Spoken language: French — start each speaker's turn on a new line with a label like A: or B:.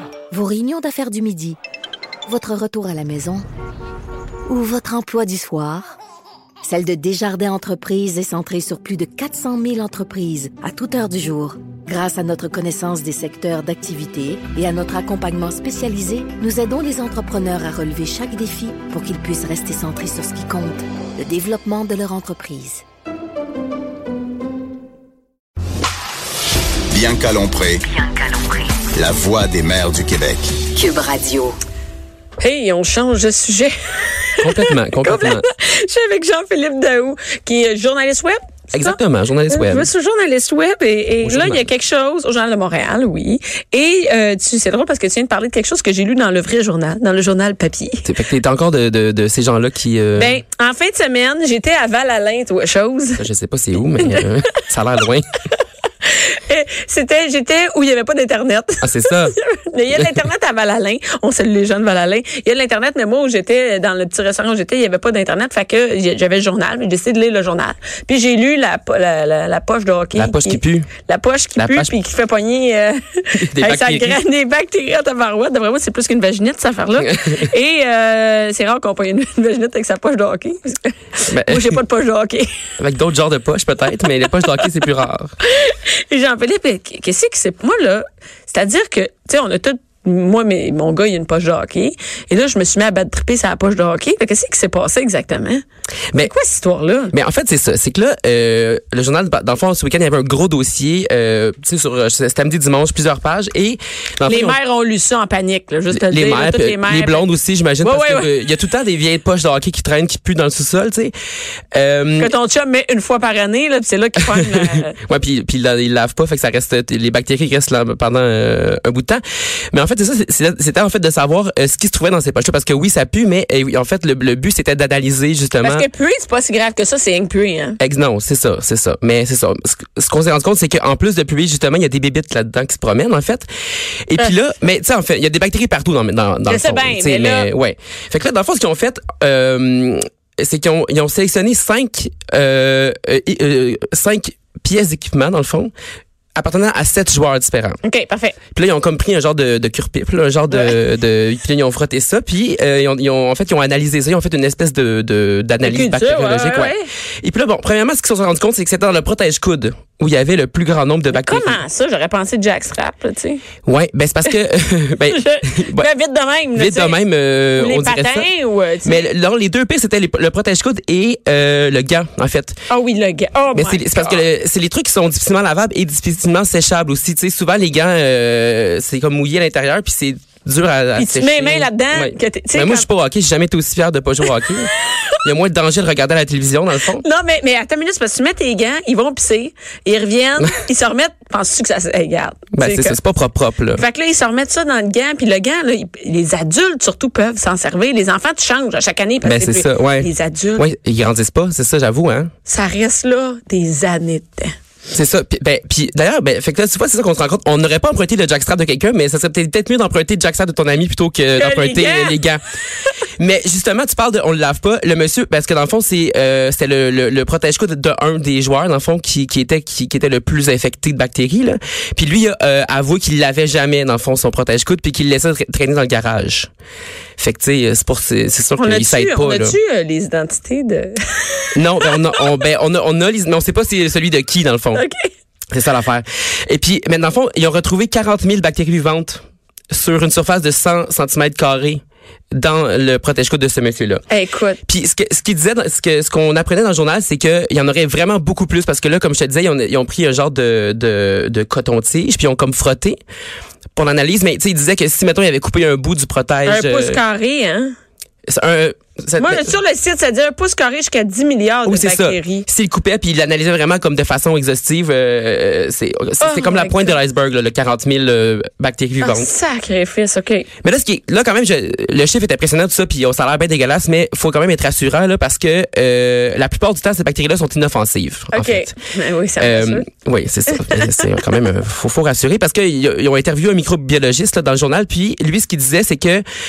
A: vos réunions d'affaires du midi, votre retour à la maison ou votre emploi du soir, celle de Desjardins Entreprises est centrée sur plus de 400 000 entreprises à toute heure du jour. Grâce à notre connaissance des secteurs d'activité et à notre accompagnement spécialisé, nous aidons les entrepreneurs à relever chaque défi pour qu'ils puissent rester centrés sur ce qui compte, le développement de leur entreprise.
B: Bien calompré,
C: Bien calompré.
B: la voix des mères du Québec.
C: Cube Radio.
D: Hey, on change de sujet.
E: Complètement, complètement.
D: Je suis avec Jean-Philippe Daou, qui est journaliste web. c'est ça? Euh,
E: Exactement, journaliste
D: Je
E: web.
D: suis journaliste web et, et
E: Au
D: là, il y a
E: journal.
D: quelque chose au Journal de Montréal, oui. Et euh, tu, c'est drôle parce que tu viens de parler de quelque chose que j'ai lu dans le vrai journal, dans le journal papier.
E: T'es- Fait que t'es encore de, de, de ces gens-là qui... euh,
D: Ben, en fin de semaine, j'étais à Val-Alain, toi, chose.
E: Je sais pas c'est où, mais euh, ça a l'air loin.
D: Et C'était, j'étais où il n'y avait pas d'Internet.
E: Ah, c'est ça.
D: Mais il y a de l'Internet à Val-Alain. On salue les jeunes Val-Alain. Il y a de l'Internet, mais moi, où j'étais, dans le petit restaurant où j'étais, il n'y avait pas d'Internet. Fait que y- j'avais le journal, mais j'ai décidé de lire le journal. Puis j'ai lu la, po- la, la- la poche de hockey.
E: La poche qui pue.
D: La poche qui
E: La
D: pue,
E: poche-
D: puis qui fait pogner euh,
E: Des
D: avec sa
E: bactéries.
D: graine- des bactéries à tabarouette. D'après moi, c'est plus qu'une vaginette, cette affaire-là. Et euh, c'est rare qu'on pogne une vaginette avec sa poche de hockey.
E: Ben,
D: moi, j'ai pas de poche de hockey.
E: Avec d'autres genres de poches, peut-être, mais les poches de hockey, c'est plus rare.
D: Et Jean-Philippe, eh, qu'est-ce que c'est? Moi, là, c'est-à-dire que, tu sais, on a tout. Moi, mais mon gars, il a une poche de hockey. Et là, je me suis mis à battre triper sa poche de hockey. Fait que Qu'est-ce qui s'est passé exactement?
E: Mais-
D: Mais quoi, cette histoire-là?
E: Mais en fait, c'est ça. C'est que là, euh, le journal, dans le fond, ce week-end, il y avait un gros dossier, euh, tu sais, sur euh, samedi, dimanche, plusieurs pages. Et dans le
D: Les
E: fond, ils ont-
D: mères ont lu ça en panique, là, juste te le
E: les
D: dire, là,
E: mères,
D: toutes
E: puis
D: les mères.
E: les blondes aussi, j'imagine,
D: Ouais,
E: parce
D: ouais,
E: que, euh, il y a tout le temps des vieilles poches de hockey qui traînent, qui puent dans le sous-sol, tu sais. Euh,
D: Que ton chum met une fois par année, là, puis c'est là euh, qu'ils prennent. la-
E: Ouais, puis puis il la- il lave pas, fait que ça reste les bactéries restent là pendant euh, un bout de temps. Mais en fait, c'est ça, c'est- c'est- c'était en fait de savoir euh, ce qui se trouvait dans ces poches parce que oui, ça pue, mais euh, oui, en fait, le, le but c'était d'analyser justement.
D: Parce que puer, c'est pas si grave que ça, c'est un puer, hein.
E: Ex- Non, c'est ça, c'est ça. Mais c'est ça. Ce que- Ce qu'on s'est rendu compte, c'est qu'en plus de publier, justement, il y a des bébites là-dedans qui se promènent, en fait. Et puis là, mais tu sais, en fait, il y a des bactéries partout dans, dans, dans
D: Ah. Je
E: le
D: sais
E: fond,
D: bien,
E: tu sais,
D: mais là-
E: ouais. Fait que là, dans le fond, ce qu'ils ont fait, euh, c'est qu'ils ont, ils ont sélectionné cinq, euh, euh, euh, cinq pièces d'équipement, dans le fond, appartenant à sept joueurs différents.
D: OK, parfait.
E: Puis là, ils ont comme pris un genre de, de cure-pipe, là, un genre de, de... Puis là, ils ont frotté ça, puis euh, ils, ont, ils ont- en fait, ils ont analysé ça, ils ont fait une espèce de de- d'analyse
D: De culture,
E: bactériologique.
D: ouais,
E: Ouais,
D: ouais, ouais.
E: Et puis là, bon, premièrement, ce qu'ils se sont rendus compte, c'est que c'était dans le protège-coude où il y avait le plus grand nombre de bactéries.
D: Comment ça? J'aurais pensé Jack Strap, là, tu sais.
E: Ouais, ben c'est parce que... ben,
D: Je-
E: ouais,
D: Ben, vite de même, là,
E: vite
D: tu sais.
E: de même, euh,
D: Ou les
E: on dirait ça.
D: patins, ou. euh, tu sais.
E: Mais dans les deux pires, c'était les- le protège-coude et euh, le gant, en fait.
D: Ah oui, le gars. Oh,
E: Mais
D: my
E: c'est c'est parce que
D: God.
E: le- c'est les trucs qui sont difficilement lavables et difficilement séchables aussi. Tu sais, souvent les gants, euh, c'est comme mouillé à l'intérieur, puis c'est dur à, à
D: Puis tu
E: sécher.
D: mets les mains là-dedans,
E: Ouais.
D: que t'es- tu sais,
E: Mais moi,
D: comme-
E: je suis pas au hockey. J'ai jamais été aussi fier de pas jouer au hockey. Il y a moins de danger de regarder à la télévision, dans le fond.
D: Non, mais, mais attends une minute, c'est parce que tu mets tes gants, ils vont pisser, ils reviennent, ils se remettent. Penses-tu que ça se. Hey, regarde.
E: Ben,
D: Tu sais
E: c'est ça,
D: que- Ben,
E: c'est pas propre, propre, là.
D: Fait que là, ils se remettent ça dans le gant, puis le gant, là, ils- les adultes surtout peuvent s'en servir. Les enfants, tu changes à chaque année. Parce
E: Ben,
D: que
E: c'est
D: plus-
E: ça, ouais.
D: Les adultes,
E: Ouais, ils grandissent pas, c'est ça, j'avoue, hein.
D: ça reste là des années de temps.
E: C'est ça. Puis, ben, puis d'ailleurs, ben, fait que là, tu vois, c'est ça qu'on se rend compte. On n'aurait pas emprunté le jackstrap de quelqu'un, mais ça serait peut-être peut-être mieux d'emprunter le jackstrap de ton ami plutôt que, d'emprunter
D: les gants.
E: euh, les gants. mais justement, tu parles de, on le lave pas. Le monsieur, parce que dans le fond, c'est, euh, c'était le, le, le protège-coup de, de un des joueurs, dans le fond, qui, qui était, qui, qui était le plus infecté de bactéries, là. Puis lui, il a euh, avoué qu'il l'avait jamais, dans le fond, son protège-coude, puis qu'il le laissait tra- traîner dans le garage. Fait que, tu sais, euh, c'est pour, c'est c'est sûr
D: On
E: qu'il
D: a-tu
E: s'aide
D: on
E: pas, là.
D: a-tu, euh, les identités de.
E: Non, ben, on a, on, ben, on a, on a, les- mais on sait pas si c'est celui de qui, dans le fond.
D: OK.
E: C'est ça l'affaire. Et puis, mais dans le fond, ils ont retrouvé 40 000 bactéries vivantes sur une surface de 100 cm dans le protège-coude de ce monsieur-là.
D: Écoute.
E: Puis ce que ce qu'il disait, dans- ce que ce qu'on apprenait dans le journal, c'est que il y en aurait vraiment beaucoup plus parce que là, comme je te disais, ils ont, ils ont pris un genre de de, de coton-tige puis ils ont comme frotté pour l'analyse. Mais tu sais, il disait que si mettons il avait coupé un bout du protège,
D: Un pouce
E: euh,
D: carré, hein?
E: c'est un, ça-
D: Moi, sur le site, ça dit un pouce carré jusqu'à 10 milliards
E: Ben, oui,
D: de
E: Oh, c'est ça.
D: bactéries.
E: S'il coupait puis il l'analysait vraiment comme de façon exhaustive, euh, c'est c'est- c'est
D: Oh
E: comme la
D: my
E: pointe
D: God.
E: de l'iceberg, là, le 40 000 euh, bactéries
D: Ah,
E: vivantes.
D: sacrifice, OK.
E: Mais là, ce qui est- là quand même, je- le chiffre est impressionnant, tout ça, puis on ça a l'air bien dégueulasse, mais faut quand même être rassurant là, parce que euh, la plupart du temps, ces bactéries-là sont inoffensives. En
D: OK.
E: fait.
D: Ben oui, ça me rassure.
E: Euh, oui, c'est ça. c'est quand même euh, faut, faut rassurer parce qu'ils ont interviewé un microbiologiste là, dans le journal, puis lui ce qu'il disait c'est que